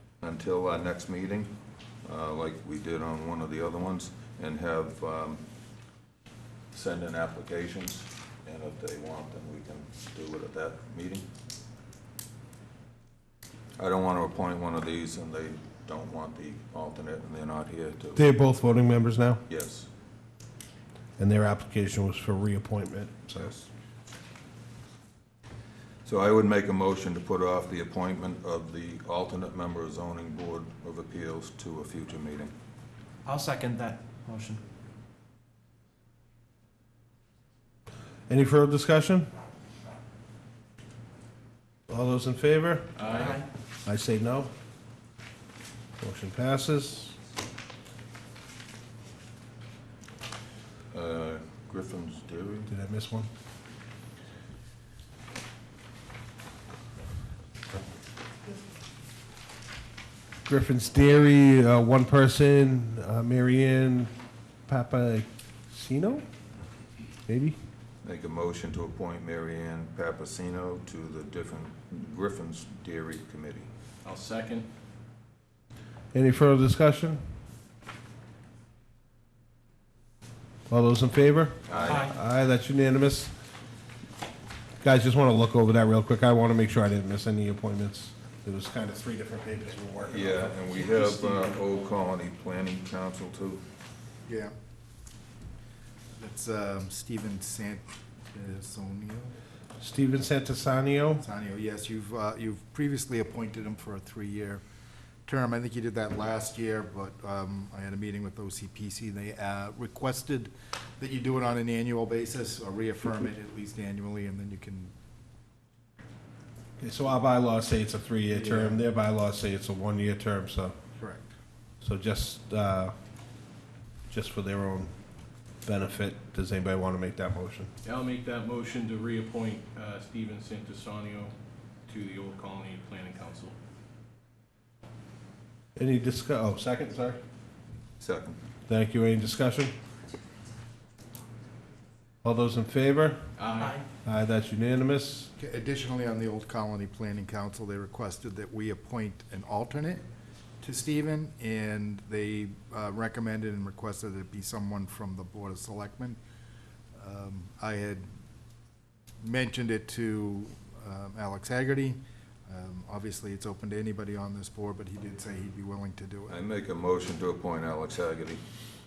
until our next meeting, uh, like we did on one of the other ones, and have, um, send in applications, and if they want, then we can do it at that meeting. I don't want to appoint one of these and they don't want the alternate and they're not here to, they're both voting members now, yes, and their application was for reappointment, so. yes. So I would make a motion to put off the appointment of the alternate member of zoning board of appeals to a future meeting. I'll second that motion. Any further discussion? All those in favor? Aye. I say no. Motion passes. Uh, Griffin's Dairy? Did I miss one? Griffin's Dairy, uh, one person, uh, Mary Ann Papacino, maybe? Make a motion to appoint Mary Ann Papasino to the different Griffin's Dairy Committee. I'll second. Any further discussion? All those in favor? Aye, that's unanimous. Guys, just want to look over that real quick. I want to make sure I didn't miss any appointments. There was kind of three different papers we were working on. Yeah, and we have uh, Old Colony Planning Council too. Yeah. That's um, Stephen Santisonio. Steven Santisanio, Sanio, yes, you've, uh, you've previously appointed him for a three-year term. I think you did that last year, but um, I had a meeting with OCPC. They uh, requested that you do it on an annual basis or reaffirm it at least annually, and then you can, Okay, so our bylaws say it's a three-year term, their bylaws say it's a one-year term, so, correct. so just, uh, just for their own benefit, does anybody want to make that motion? I'll make that motion to reappoint uh, Stephen Santisonio to the Old Colony Planning Council. Any discuss, oh, second, sorry? Second. Thank you, any discussion? All those in favor? Aye. Aye, that's unanimous. Okay, Additionally, on the Old Colony Planning Council, they requested that we appoint an alternate to Stephen, and they uh, recommended and requested it be someone from the Board of Selectmen. Um, I had mentioned it to um, Alex Haggerty. Um, Obviously, it's open to anybody on this board, but he did say he'd be willing to do it. I make a motion to appoint Alex Haggerty.